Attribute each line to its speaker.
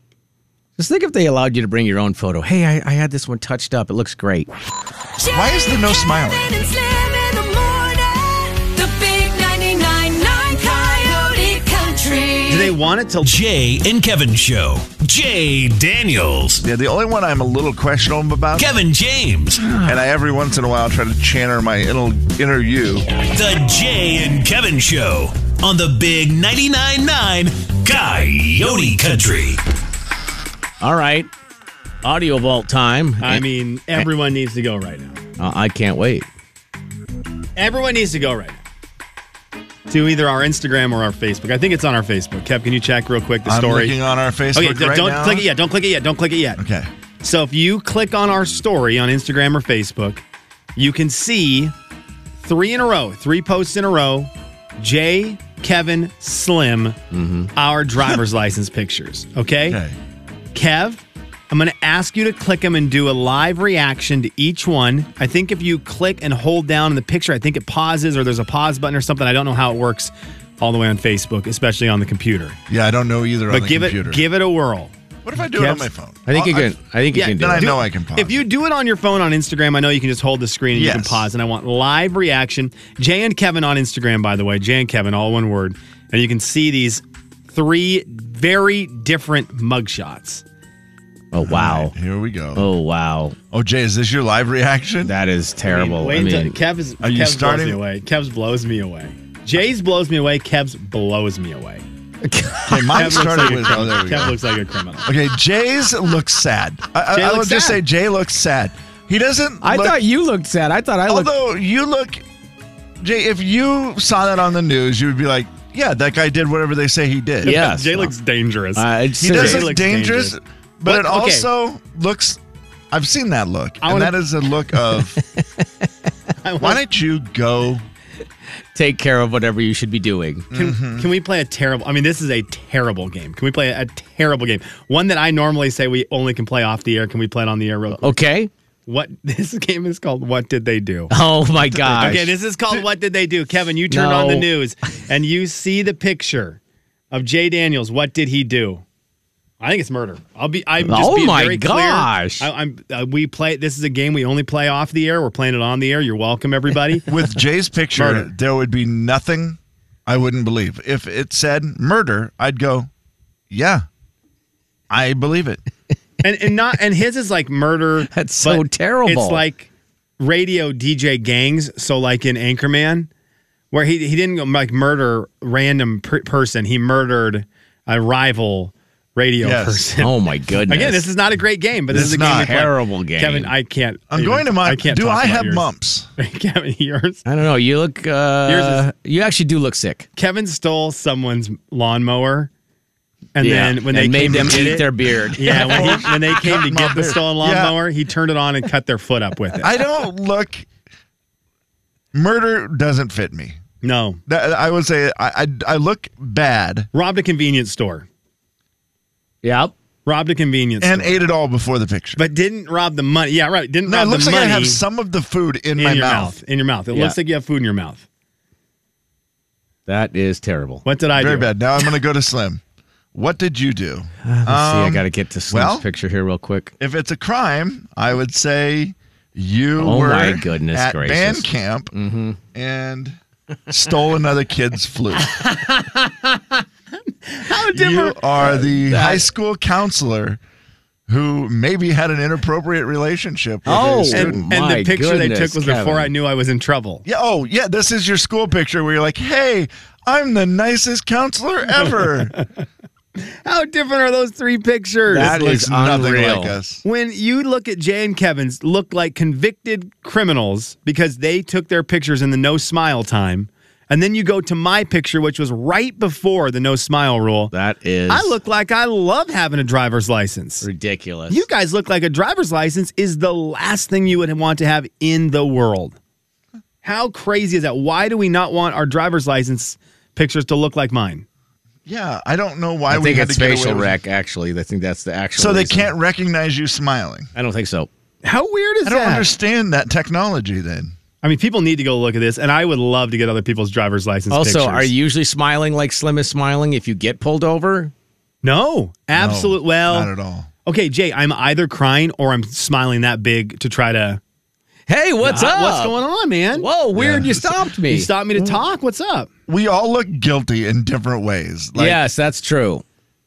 Speaker 1: Just think if they allowed you to bring your own photo. Hey, I, I had this one touched up. It looks great.
Speaker 2: Why is there no smiling?
Speaker 3: Kevin and Slim in the morning. The big 99.9 Coyote Country.
Speaker 4: Do they want it to
Speaker 5: Jay and Kevin Show. Jay Daniels.
Speaker 2: Yeah, the only one I'm a little questionable about,
Speaker 5: Kevin James.
Speaker 2: and I every once in a while try to channel my inner, inner you.
Speaker 5: The Jay and Kevin Show on the Big 99.9 Coyote Country.
Speaker 1: All right. Audio Vault time.
Speaker 4: I mean, everyone needs to go right now.
Speaker 1: Uh, I can't wait.
Speaker 4: Everyone needs to go right now. To either our Instagram or our Facebook. I think it's on our Facebook. Kev, can you check real quick the
Speaker 2: I'm
Speaker 4: story?
Speaker 2: looking on our Facebook
Speaker 4: okay, d-
Speaker 2: right
Speaker 4: don't
Speaker 2: now.
Speaker 4: click it yet. Don't click it yet. Don't click it yet.
Speaker 2: Okay.
Speaker 4: So if you click on our story on Instagram or Facebook, you can see three in a row, three posts in a row. Jay, Kevin, Slim, our driver's license pictures. Okay?
Speaker 2: Mm-hmm. Okay.
Speaker 4: Kev, I'm going to ask you to click them and do a live reaction to each one. I think if you click and hold down the picture, I think it pauses or there's a pause button or something. I don't know how it works all the way on Facebook, especially on the computer.
Speaker 2: Yeah, I don't know either on
Speaker 4: But
Speaker 2: the
Speaker 4: give
Speaker 2: computer.
Speaker 4: it give it a whirl.
Speaker 2: what if I do it on
Speaker 4: Kev's-
Speaker 2: my phone?
Speaker 1: I think you
Speaker 2: I'll-
Speaker 1: can. I think you
Speaker 4: yeah,
Speaker 1: can do
Speaker 2: then I
Speaker 1: it.
Speaker 2: know I can pause.
Speaker 4: If you do it on your phone on Instagram, I know you can just hold the screen and you can
Speaker 2: Yes.
Speaker 4: pause. And I want live reaction. Jay and Kevin on Instagram, by the way. Jay and Kevin, all one word. And you can see these three very different mugshots.
Speaker 1: Oh wow.
Speaker 2: Here we go.
Speaker 1: Oh wow.
Speaker 2: Oh, Jay, is this your live reaction?
Speaker 1: That is terrible.
Speaker 4: Wait
Speaker 1: I mean,
Speaker 4: until Kev is,
Speaker 2: Are you
Speaker 4: Kev's
Speaker 2: starting-
Speaker 4: blows me away. Kev's blows me away. Jay's blows me away. Kev's blows me away.
Speaker 2: Okay, mine
Speaker 4: Kev looks
Speaker 2: started
Speaker 4: like a
Speaker 2: with. Oh, there we
Speaker 4: Kev
Speaker 2: go.
Speaker 4: looks like a criminal.
Speaker 2: Okay, Jay's looks sad. I,
Speaker 4: Jay
Speaker 2: I, I would
Speaker 4: looks
Speaker 2: just
Speaker 4: sad.
Speaker 2: say Jay looks sad. He doesn't.
Speaker 1: I
Speaker 2: look-
Speaker 1: thought you looked sad. I thought I looked.
Speaker 2: Although you look, Jay, if you saw that on the news, you would be like, "Yeah, that guy did whatever they say he did."
Speaker 1: Yes.
Speaker 4: Jay looks dangerous.
Speaker 1: Uh, it's
Speaker 2: he
Speaker 1: serious.
Speaker 2: does
Speaker 4: Jay
Speaker 2: look
Speaker 4: looks
Speaker 2: dangerous,
Speaker 4: dangerous.
Speaker 2: but
Speaker 4: What-
Speaker 2: it
Speaker 4: okay.
Speaker 2: also looks. I've seen that look,
Speaker 4: I
Speaker 2: and
Speaker 4: wanna-
Speaker 2: that is a look of.
Speaker 4: I
Speaker 2: why
Speaker 4: want-
Speaker 2: don't you go?
Speaker 1: Take care of whatever you should be doing.
Speaker 4: Can,
Speaker 2: Mm-hmm.
Speaker 4: can we play a terrible? I mean, this is a terrible game. Can we play a, terrible game? One that I normally say we only can play off the air. Can we play it on the air real quick?
Speaker 1: Okay.
Speaker 4: What this game is called? What did they do?
Speaker 1: Oh my gosh.
Speaker 4: Okay, this is called What Did They Do? Kevin, you turn on the
Speaker 1: No.
Speaker 4: news and you see the picture of Jay Daniels. What did he do? I think it's murder. I'll be. I'm just
Speaker 1: Oh
Speaker 4: being
Speaker 1: my
Speaker 4: very
Speaker 1: gosh.
Speaker 4: Clear. I, I'm. Uh, we play. This is a game we only play off the air. We're playing it on the air. You're welcome, everybody.
Speaker 2: With Jay's picture,
Speaker 4: Murder.
Speaker 2: there would be nothing I wouldn't believe. If it said murder, I'd go, "Yeah, I believe it."
Speaker 4: and and not and his is like murder.
Speaker 1: That's so
Speaker 4: but
Speaker 1: terrible.
Speaker 4: It's like radio DJ gangs. So like in Anchorman, where he he didn't go like murder random per- person. He murdered a rival radio
Speaker 2: Yes.
Speaker 4: person.
Speaker 1: oh my goodness.
Speaker 4: Again, this is not a great game, but this
Speaker 2: It's
Speaker 4: is a
Speaker 2: not
Speaker 4: game.
Speaker 2: a
Speaker 4: we play.
Speaker 1: terrible game.
Speaker 4: Kevin. I can't.
Speaker 2: I'm
Speaker 4: even-
Speaker 2: going to my.
Speaker 4: I can't.
Speaker 2: do
Speaker 4: talk
Speaker 2: I
Speaker 4: about
Speaker 2: have
Speaker 4: yours.
Speaker 2: mumps?
Speaker 4: Kevin, yours.
Speaker 1: I don't know. You look. Uh,
Speaker 4: Yours
Speaker 1: you actually do look sick.
Speaker 4: Kevin stole someone's lawnmower, and then when they
Speaker 1: and
Speaker 4: came
Speaker 1: made them
Speaker 4: to get
Speaker 1: eat
Speaker 4: it,
Speaker 1: their beard.
Speaker 4: yeah, when, he, when they came to get the stolen
Speaker 2: Yeah.
Speaker 4: lawnmower, he turned it on and cut their foot up with it.
Speaker 2: I don't look. Murder doesn't fit me.
Speaker 4: No.
Speaker 2: That, I would say I, I I look bad
Speaker 4: Robbed a convenience store.
Speaker 1: Yep.
Speaker 4: Robbed a convenience
Speaker 2: and
Speaker 4: store.
Speaker 2: ate it all before the picture.
Speaker 4: But didn't rob the money. Yeah, right. Didn't
Speaker 2: no, it
Speaker 4: rob
Speaker 2: looks
Speaker 4: the
Speaker 2: like I
Speaker 4: money
Speaker 2: have some of the food in,
Speaker 4: in
Speaker 2: my
Speaker 4: your
Speaker 2: mouth.
Speaker 4: In your mouth. It
Speaker 1: Yeah.
Speaker 4: looks like you have food in your mouth.
Speaker 1: That is terrible.
Speaker 4: What did I
Speaker 2: Very
Speaker 4: do?
Speaker 2: bad. Now I'm going to go to Slim. What did you do?
Speaker 4: Uh,
Speaker 1: Let's see, I
Speaker 2: Um,
Speaker 1: got to get to Slim's
Speaker 2: well-
Speaker 1: picture here real quick.
Speaker 2: If it's a crime, I would say you
Speaker 1: Oh
Speaker 2: were
Speaker 1: my goodness
Speaker 2: at
Speaker 1: gracious. Mm-hmm.
Speaker 2: band camp and stole another kid's flute.
Speaker 4: How
Speaker 2: you
Speaker 4: different.
Speaker 2: are
Speaker 1: Uh,
Speaker 2: the high school counselor who maybe had an inappropriate relationship with
Speaker 1: Oh.
Speaker 2: a student.
Speaker 4: and, and
Speaker 1: My
Speaker 4: the picture they
Speaker 1: goodness,
Speaker 4: took was before
Speaker 1: Kevin.
Speaker 4: I knew I was in trouble.
Speaker 2: Yeah. Oh, yeah. This is your school picture where you're like, hey, I'm the nicest counselor ever.
Speaker 4: How different are those three pictures?
Speaker 2: That
Speaker 1: This
Speaker 2: is
Speaker 1: looks
Speaker 2: nothing
Speaker 1: unreal.
Speaker 2: like us.
Speaker 4: When you look at Jay and Kevin's, look like convicted criminals because they took their pictures in the no smile time. And then you go to my picture, which was right before the no smile rule.
Speaker 1: That is
Speaker 4: I look like I love having a driver's license.
Speaker 1: ridiculous.
Speaker 4: You guys look like a driver's license is the last thing you would want to have in the world. How crazy is that? Why do we not want our driver's license pictures to look like mine?
Speaker 2: Yeah, I don't know why
Speaker 1: I
Speaker 2: we
Speaker 1: think
Speaker 2: had
Speaker 1: it's
Speaker 2: to get away
Speaker 1: facial
Speaker 2: with-
Speaker 1: rec. Actually, I think that's the actual.
Speaker 2: So they
Speaker 1: reason.
Speaker 2: can't recognize you smiling.
Speaker 1: I don't think so.
Speaker 4: How weird is
Speaker 2: I don't
Speaker 4: that?
Speaker 2: understand that technology then.
Speaker 4: I mean, people need to go look at this, and I would love to get other people's driver's license.
Speaker 1: Also,
Speaker 4: pictures.
Speaker 1: are you usually smiling like Slim is smiling if you get pulled over?
Speaker 4: No, absolutely.
Speaker 2: No,
Speaker 4: well,
Speaker 2: not at all.
Speaker 4: Okay, Jay, I'm either crying or I'm smiling that big to try to.
Speaker 1: Hey, what's
Speaker 4: Uh,
Speaker 1: up?
Speaker 4: What's going on, man?
Speaker 1: Whoa, weird! You stopped me.
Speaker 4: You stopped me to talk. What's up?
Speaker 2: We all look guilty in different ways. Like,
Speaker 1: yes, that's true.